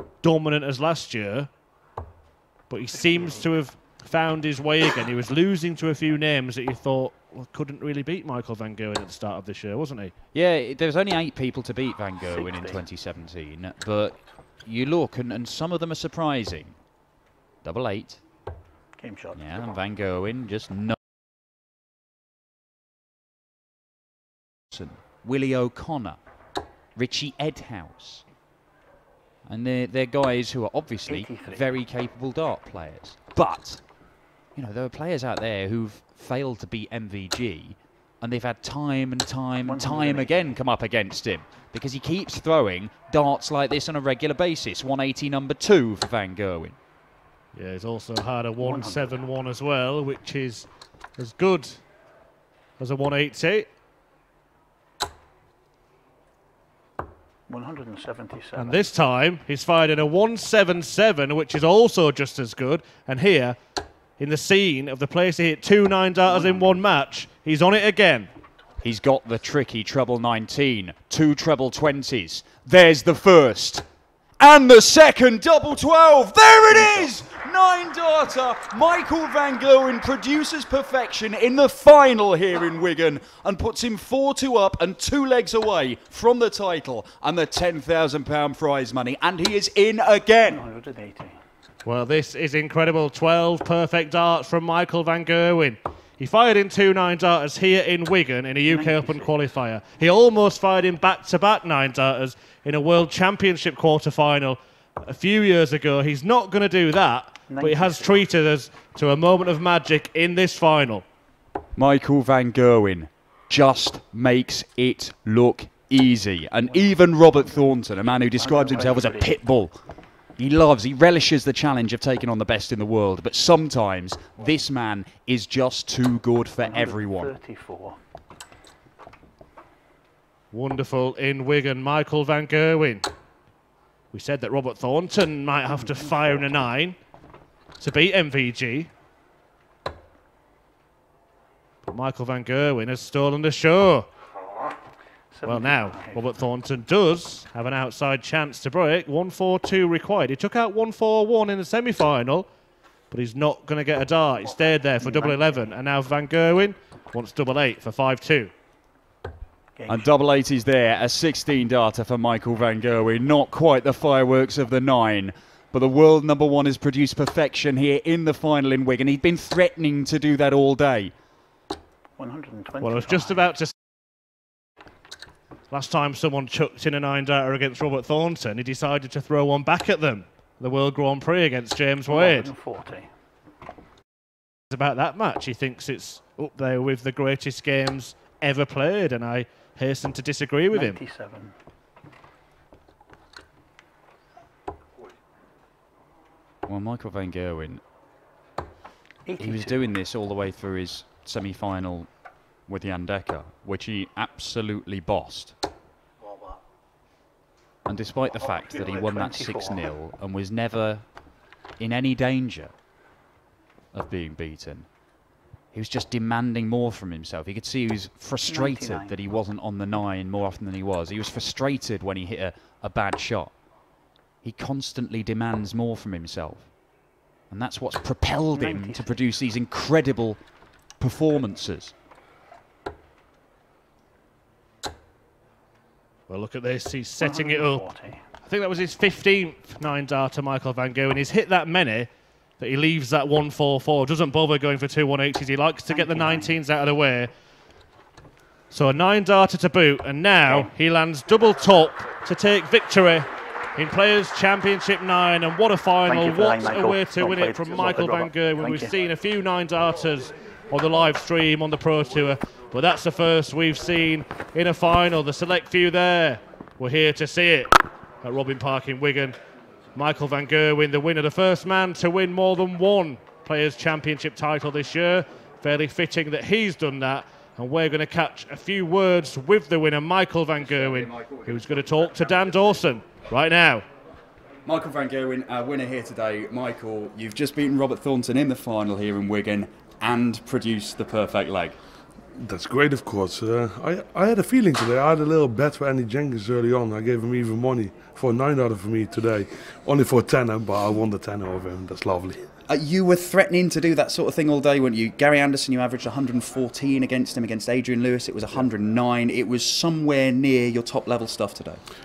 dominant as last year. But he seems to have found his way again. He was losing to a few names that you thought well, couldn't really beat Michael Van Gerwen at the start of this year, wasn't he? Yeah, there was only eight people to beat Van Gerwen in 2017, but you look and, and some of them are surprising. Double eight, Game shot. yeah, and Van Gerwen just no. Willie O'Connor, Richie Edhouse. And they're, they're guys who are obviously very capable dart players. But, you know, there are players out there who've failed to beat MVG and they've had time and time and time again come up against him because he keeps throwing darts like this on a regular basis. 180 number two for Van Gerwen. Yeah, he's also had a 171 as well, which is as good as a 180. 177. And this time, he's fired in a 177, which is also just as good. And here, in the scene of the place he hit two nine darters in one match, he's on it again. He's got the tricky treble 19, two treble 20s. There's the first. And the second double 12. There it is! Nine darter. Michael Van Gerwen produces perfection in the final here in Wigan and puts him 4 2 up and two legs away from the title and the £10,000 prize money. And he is in again. Well, this is incredible. 12 perfect darts from Michael Van Gerwen. He fired in two nine darters here in Wigan in a UK Open qualifier. He almost fired in back to back nine darters in a World Championship quarter final a few years ago. He's not going to do that, but he has treated us to a moment of magic in this final. Michael Van Gerwen just makes it look easy. And even Robert Thornton, a man who describes himself as a pit bull, he loves, he relishes the challenge of taking on the best in the world. But sometimes this man is just too good for everyone. 34. Wonderful in Wigan, Michael Van Gerwen. We said that Robert Thornton might have to fire in a nine to beat MVG. But Michael Van Gerwen has stolen the show. Well, now, 75. Robert Thornton does have an outside chance to break. 1 4 2 required. He took out 1 4 1 in the semi final, but he's not going to get a dart. He stayed there for double 11. And now Van Gerwen wants double 8 for 5 2. And shot. double 80s there, a 16 darter for Michael Van Gerwen. Not quite the fireworks of the nine, But the world number one has produced perfection here in the final in Wigan. He'd been threatening to do that all day. 120. Well, I was just about to. S- Last time someone chucked in a nine darter against Robert Thornton, he decided to throw one back at them. The World Grand Prix against James Wade. 140. It's about that match. He thinks it's up there with the greatest games ever played, and I hasten to disagree with him. 97. Well, Michael Van Gerwen, he was doing this all the way through his semi-final with Jan Dekker, which he absolutely bossed. And despite the fact that he won that 6-0 and was never in any danger of being beaten, he was just demanding more from himself. He could see he was frustrated 99. that he wasn't on the nine more often than he was. He was frustrated when he hit a, a bad shot. He constantly demands more from himself. And that's what's propelled him to produce these incredible performances. Well, look at this. He's setting it up. I think that was his 15th nine darter, Michael Van Gogh, and he's hit that many that he leaves that 144. Doesn't bother going for two 180s. He likes to get the 19s out of the way. So a nine darter to boot, and now he lands double top to take victory in Players Championship 9. And what a final! What a way to win it from Michael Van. Gogh. When we've seen a few nine darters on the live stream on the Pro Tour, but that's the first we've seen in a final. The select few there, we're here to see it at Robin Park in Wigan. Michael Van Gerwen, the winner, the first man to win more than one Players' Championship title this year. Fairly fitting that he's done that. And we're going to catch a few words with the winner, Michael Van Gerwen, who's going to talk to Dan Dawson right now. Michael Van Gerwen, our winner here today. Michael, you've just beaten Robert Thornton in the final here in Wigan and produced the perfect leg. That's great, of course. Uh, I, I had a feeling today. I had a little bet for Andy Jenkins early on. I gave him even money for a nine out of for me today. Only for a tenner, but I won the tenner over him. That's lovely. Uh, you were threatening to do that sort of thing all day, weren't you? Gary Anderson, you averaged 114 against him. Against Adrian Lewis, it was 109. It was somewhere near your top level stuff today.